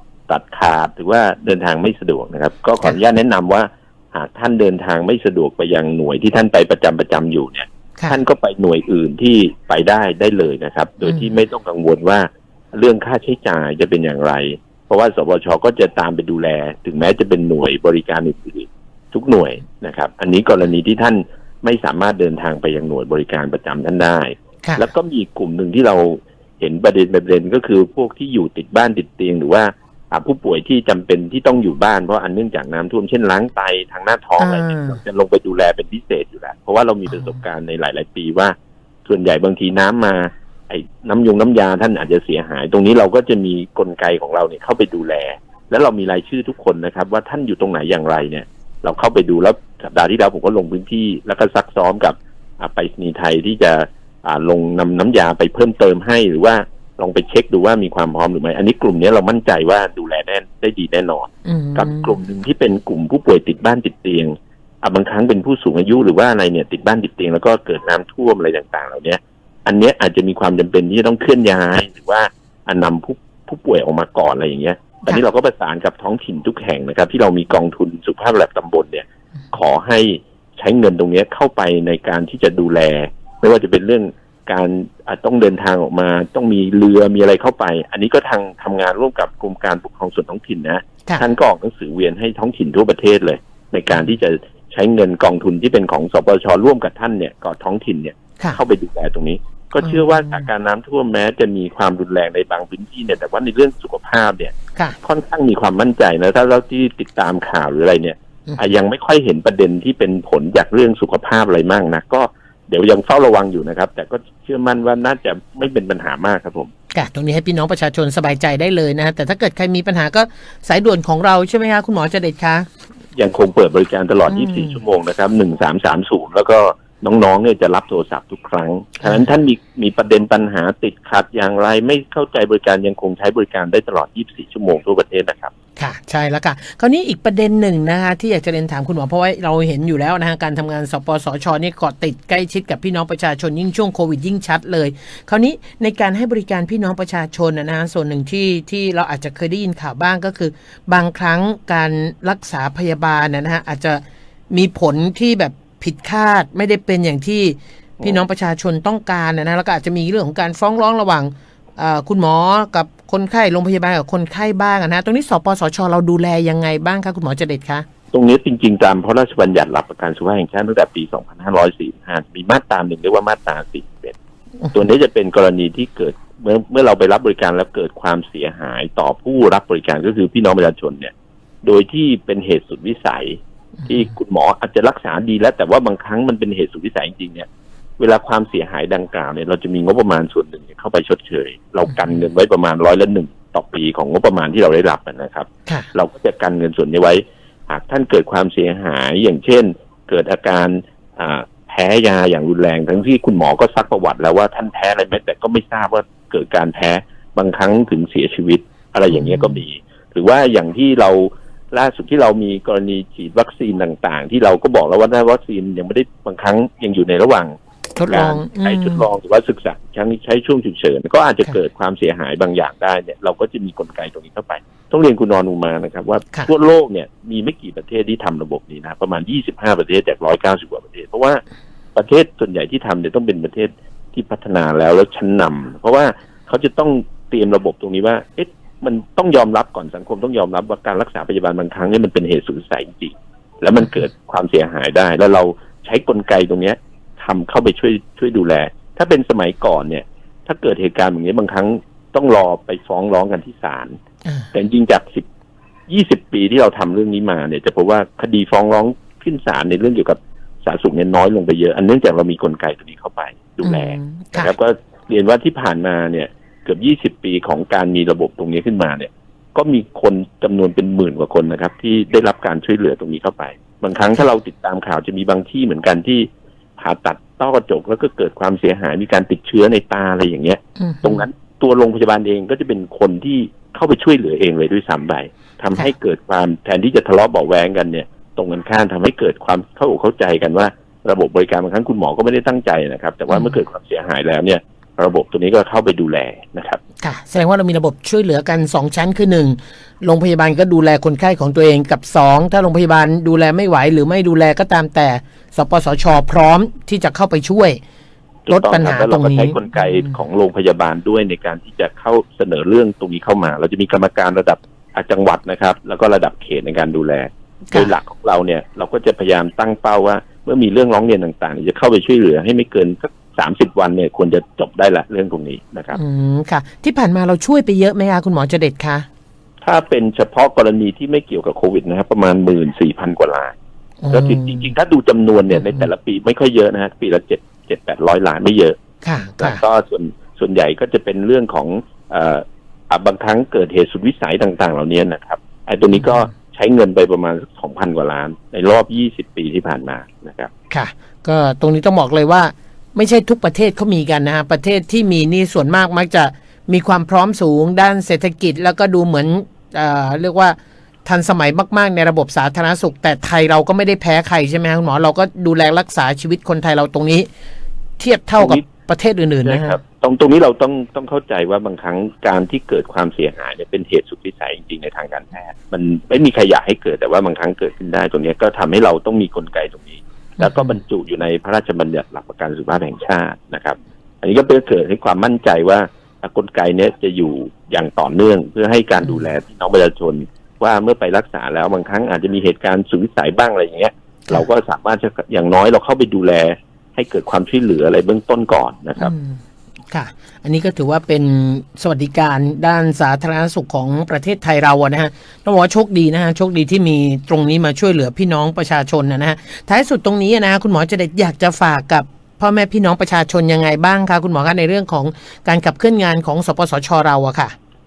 ตัดขาดหรือว่าเดินทางไม่สะดวกนะครับ ก็ขออนุญาตแนะนำว่าหากท่านเดินทางไม่สะดวกไปยังหน่วยที่ท่านไปประจำประจำอยู่เนี่ยค่ะ ท่านก็ไปหน่วยอื่นที่ไปได้ได้เลยนะครับ โดยที่ไม่ต้องกังวลว่าเรื่องค่าใช้จ่ายจะเป็นอย่างไร เพราะว่าสบชก็จะตามไปดูแล ถึงแม้จะเป็นหน่วยบริการอื่นๆทุกหน่วยนะครับ อันนี้กรณีที่ท่านไม่สามารถเดินทางไปยังหน่วยบริการประจำท่านได้ค่ะแล้วก็มีกลุ่มหนึ่งที่เราเห็นประเด็นประเด็นก็คือพวกที่อยู่ติดบ้านติดเตียงหรือว่าอ่า ผู้ป่วยที่จำเป็นที่ต้องอยู่บ้านเพราะอันเนื่องจากน้ำท่วมเช่นล้างไตทางหน้าท้องอะไรเนี่ยอ่าเราจะลงไปดูแลเป็นพิเศษอยู่แล้วเพราะว่าเรามีประสบการณ์ในหลาย ๆ ปีว่า ส่วนใหญ่บางทีน้ำมา ไอ้น้ำยงน้ำยาท่านอาจจะเสียหาย ตรงนี้เราก็จะมีกลไกของเราเนี่ยเข้าไปดูแล แล้วเรามีรายชื่อทุกคนนะครับ ว่าท่านอยู่ตรงไหนอย่างไรเนี่ย เราเข้าไปดูแล้วสัปดาห์ที่แล้วผมก็ลงพื้นที่ แล้วก็ซักซ้อมกับอ่าไปรษณีย์ไทยที่จะอ่าลงนำน้ำยาไปเพิ่มเติมให้หรือว่า ลองไปเช็คดูว่ามีความพร้อมหรือไม่ อันนี้กลุ่มนี้เรามั่นใจว่าดูแลแน่ได้ดีแน่นอนอืมกับกลุ่มหนึ่งที่เป็นกลุ่มผู้ป่วยติดบ้านติดเตียงอะบางครั้งเป็นผู้สูงอายุหรือว่าอะไรเนี่ยติดบ้านติดเตียงแล้วก็เกิดน้ำท่วมอะไรต่างๆ เหล่านี้อันเนี้ยอาจจะมีความจำเป็นที่จะต้องเคลื่อนย้าย หรือว่าอันนำผู้ผู้ป่วยออกมาก่อนอะไรอย่างเงี้ยตอนนี้เราก็ประสานกับท้องถิ่นทุกแห่งนะครับ ที่เรามีกองทุนสุขภาพระดับตำบลเนี่ย ขอให้ใช้เงินตรงเนี้ยเข้าไปในการที่จะดูแล ไม่ว่าจะเป็นเรื่อง การอะต้องเดินทางออกมาต้องมีเรือมีอะไรเข้าไป อันนี้ก็ทางทำงานร่วมกับกรมการปกครองส่วนท้องถิ่นนะค่ะท่านก็ออกหนังสือเวียนให้ท้องถิ่นทั่วประเทศเลย ในการที่จะใช้เงินกองทุนที่เป็นของสปชร่วมกับท่านเนี่ยกับท้องถิ่นเนี่ยค่ะเข้าไปดูแลตรงนี้ ก็เชื่อว่าสถานการณ์น้ำท่วมแม้จะมีความรุนแรงในบางพื้นที่เนี่ยแต่ว่าในเรื่องสุขภาพเนี่ย ค่ะค่อนข้างมีความมั่นใจนะถ้าเราที่ติดตามข่าวหรืออะไรเนี่ยอืมอะยังไม่ค่อยเห็นประเด็นที่เป็นผลจากเรื่องสุขภาพอะไรมากนะก็เดี๋ยวยังเฝ้าระวังอยู่นะครับ แต่ก็เชื่อมั่นว่าน่าจะไม่เป็นปัญหามากครับผมค่ะตรงนี้ให้พี่น้องประชาชนสบายใจได้เลยนะฮะแต่ถ้าเกิดใครมีปัญหาก็สายด่วนของเราใช่ไหมคะคุณหมอเจเดชคะยังคงเปิดบริการตลอดอืม24 ชั่วโมงนะครับ 1330 แล้วก็น้องๆ เนี่ยจะรับโทรศัพท์ทุกครั้งฉะนั้นท่านมีมีประเด็นปัญหาติดขัดอย่างไรไม่เข้าใจบริการยังคงใช้บริการได้ตลอด 24 ชั่วโมงทั่วประเทศนะครับ ค่ะ ใช่แล้วค่ะ คราวนี้อีกประเด็นหนึ่งนะคะที่อยากจะเรียนถามคุณหมอเพราะว่าเราเห็นอยู่แล้วนะฮะการทำงานสปสชนี่เกาะติดใกล้ชิดกับพี่น้องประชาชนยิ่งช่วงโควิดยิ่งชัดเลย คราวนี้ในการให้บริการพี่น้องประชาชนนะฮะส่วนหนึ่งที่ที่เราอาจจะเคยได้ยินข่าวบ้างก็คือ บางครั้งการรักษาพยาบาลนะฮะอาจจะมีผลที่แบบผิดคาดไม่ได้เป็นอย่างที่พี่น้องประชาชนต้องการนะนะแล้วก็อาจจะมีเรื่องของการฟ้องร้องระหว่างคุณหมอกับ คนไข้โรงพยาบาลกับคนไข้บ้างอะนะตรงนี้สปสชเราดูแลยังไงบ้างคะคุณหมอเจเด็ดคะตรงนี้จริงๆ ตามพระราชบัญญัติหลักประกันสุขภาพแห่งชาติตั้งแต่ปี 2545 มีมาตราหนึ่งเรียกว่ามาตรา 41 ตัวนี้จะเป็นกรณีที่เกิดเมื่อเมื่อเราไปรับบริการแล้วเกิดความเสียหายต่อผู้รับบริการก็คือพี่น้องประชาชนเนี่ย โดยที่เป็นเหตุสุดวิสัย ที่คุณหมออาจจะรักษาดีแล้ว แต่ว่าบางครั้งมันเป็นเหตุสุดวิสัยจริงๆเนี่ย เวลาความเสียหายดังกล่าวเนี่ยเราจะมีงบประมาณส่วนหนึ่งเนี่ยเข้าไปชดเชย เรากันเงินไว้ประมาณร้อยละหนึ่งต่อปีของงบประมาณที่เราได้รับนะครับค่ะเราก็จะกันเงินส่วนนี้ไว้ หากท่านเกิดความเสียหายอย่างเช่น เกิดอาการอ่าแพ้ยาอย่างรุนแรง ทั้งที่คุณหมอก็ซักประวัติแล้วว่าท่านแพ้อะไรไหมแต่ก็ไม่ทราบว่าเกิดการแพ้บางครั้งถึงเสียชีวิตอะไรอย่างเงี้ยก็มี หรือว่าอย่างที่เราล่าสุดที่เรามีกรณีฉีดวัคซีนต่างๆ ที่เราก็บอกแล้วว่าถ้าวัคซีนยังไม่ได้บางครั้งยังอยู่ในระหว่าง ทดลองใช้ทดลองหรือว่าศึกษาใช้ใช้ช่วงฉุกเฉินก็อาจจะเกิดความเสียหายบางอย่างได้เนี่ยเราก็จะมีกลไกตรงนี้เข้าไป ต้องเรียนคุณนอนอูมานะครับ ว่าค่ะทั่วโลกเนี่ยมีไม่กี่ประเทศที่ทำระบบนี้นะประมาณ 25 ประเทศจาก 190 กว่าประเทศ เพราะว่าประเทศส่วนใหญ่ที่ทำเนี่ยต้องเป็นประเทศที่พัฒนาแล้วแล้วชั้นนำเพราะว่าเขาจะต้องเตรียมระบบตรงนี้ว่าเอ๊ะมันต้องยอมรับก่อนสังคมต้องยอมรับว่าการรักษาพยาบาลบางครั้งเนี่ยมันเป็นเหตุสุดวิสัยจริงๆแล้วมันเกิดความเสียหายได้แล้วเราใช้กลไกตรงเนี้ย ทำเข้าไปช่วยช่วยดูแล ถ้าเป็นสมัยก่อนเนี่ย ถ้าเกิดเหตุการณ์แบบนี้บางครั้งต้องรอไปฟ้องร้องกันที่ศาลอ่าแต่จริงๆจากสิบยี่สิบปีที่เราทำเรื่องนี้มาเนี่ย จะพบว่าคดีฟ้องร้องขึ้นศาลในเรื่องเกี่ยวกับสาธารณสุขเนี่ยน้อยลงไปเยอะ อันเนื่องจากเรามีกลไกตัวนี้เข้าไปดูแลอืมค่ะนะครับก็เรียนว่าที่ผ่านมาเนี่ย เกือบยี่สิบปีของการมีระบบตรงนี้ขึ้นมาเนี่ย ก็มีคนจำนวนเป็นหมื่นกว่าคนนะครับ ที่ได้รับการช่วยเหลือตรงนี้เข้าไป บางครั้งถ้าเราติดตามข่าวจะมีบางที่เหมือนกันที่ ผ่าตัดต้อกระจกแล้วก็เกิดความเสียหายมีการติดเชื้อในตาอะไรอย่างเงี้ยอืมตรงนั้นตัวโรงพยาบาลเองก็จะเป็นคนที่เข้าไปช่วยเหลือเองเลยด้วยซ้ำไปทำให้เกิดความแทนที่จะทะเลาะเบาะแวงกันเนี่ย ตรงกันข้ามทำให้เกิดความเข้าอกเข้าใจกันว่า ระบบบริการบางครั้งคุณหมอก็ไม่ได้ตั้งใจนะครับ แต่ว่าเมื่อเกิดความเสียหายแล้วเนี่ย ระบบตัวนี้ก็เข้าไปดูแลนะครับ ค่ะ แสดงว่าเรามีระบบช่วยเหลือกัน 2 ชั้นคือ 1 โรงพยาบาลก็ดูแลคนไข้ของตัวเองกับ 2 ถ้าโรงพยาบาลดูแลไม่ไหวหรือไม่ดูแลก็ตามแต่ สปสช พร้อมที่จะเข้าไปช่วยลดปัญหาแล้วตรเรางก็นี้ใช้กลไกของโรงพยาบาลด้วยในการที่จะเข้าเสนอเรื่องตรงนี้เข้ามา เราจะมีกรรมการระดับจังหวัดนะครับ แล้วก็ระดับเขตในการดูแลโดยหลักของเราเนี่ยเราก็จะพยายามตั้งเป้าว่า เมื่อมีเรื่องร้องเรียนต่างๆเนี่ยจะเข้าไปช่วยเหลือให้ไม่เกินสัก สามสิบวันเนี่ยควรจะจบได้ละเรื่องตรงนี้นะครับ อืมค่ะ ที่ผ่านมาเราช่วยไปเยอะไหมคะคุณหมอเจเด็ดคะถ้าเป็นเฉพาะกรณีที่ไม่เกี่ยวกับโควิดนะครับประมาณหมื่นสี่พันกว่ารายก็จริงๆ ถ้าดูจำนวนเนี่ยในแต่ละปีไม่ค่อยเยอะนะฮะปีละเจ็ดเจ็ดแปดร้อยล้านไม่เยอะค่ะแล้ค่ะวก็ส่วนส่วนใหญ่ก็จะเป็นเรื่องของเอ่ออะบางครั้งเกิดเหตุสุดวิสัยต่าง ๆ เหล่านี้นะครับไอ้ตัวนี้ก็ใช้เงินไปประมาณสองพันกว่าล้าน ในรอบยี่สิบปีที่ผ่านมานะครับ ค่ะ ก็ตรงนี้ต้องบอกเลยว่า ไม่ใช่ทุกประเทศเขามีกันนะฮะประเทศที่มีนี่ส่วนมากมักจะมีความพร้อมสูงด้านเศรษฐกิจ แล้วก็ดูเหมือนเอ่อเรียกว่าทันสมัยมาก ๆ ในระบบสาธารณสุข แต่ไทยเราก็ไม่ได้แพ้ใครใช่ไหมครับคุณหมอเราก็ดูแลรักษาชีวิตคนไทยเราตรงนี้ เทียบเท่ากับประเทศอื่นๆนะนะคครัรับบตรงตรงนี้เราต้องต้องเข้าใจว่าบางครั้งการที่เกิดความเสียหายเนี่ยเป็นเหตุสุดวิสัยจริง ๆ ในทางการแพทย์มันไม่มีใครอยากให้เกิดแต่ว่าบางครั้งเกิดขึ้นได้ตรงเนี้ยก็ทำให้เราต้องมีกลไกตรงนี้ แล้วก็บรรจุอยู่ในพระราชบัญญัติหลักประกันสุขภาพแห่งชาตินะครับ อันนี้ก็เพื่อเกิดให้ความมั่นใจว่ากลไกเนี้ยจะอยู่อย่างต่อเนื่อง เพื่อให้การดูแลพี่น้องประชาชน ว่าเมื่อไปรักษาแล้วบางครั้งอาจจะมีเหตุการณ์สุดวิสัยบ้างอะไรอย่างเงี้ย เราก็สามารถจะอย่างน้อยเราเข้าไปดูแล ให้เกิดความช่วยเหลืออะไรเบื้องต้นก่อนนะครับ ค่ะ อันนี้ก็ถือว่าเป็นสวัสดิการด้านสาธารณสุขของประเทศไทยเราอะนะฮะต้องบอกว่าโชคดีนะฮะโชคดีที่มีตรงนี้มาช่วยเหลือพี่น้องประชาชนนะฮะท้ายสุดตรงนี้นะฮะคุณหมอจะได้อยากจะฝากกับพ่อแม่พี่น้องประชาชนยังไงบ้างคะคุณหมอคะในเรื่องของการขับเคลื่อนงานของสปสชเราอะค่ะ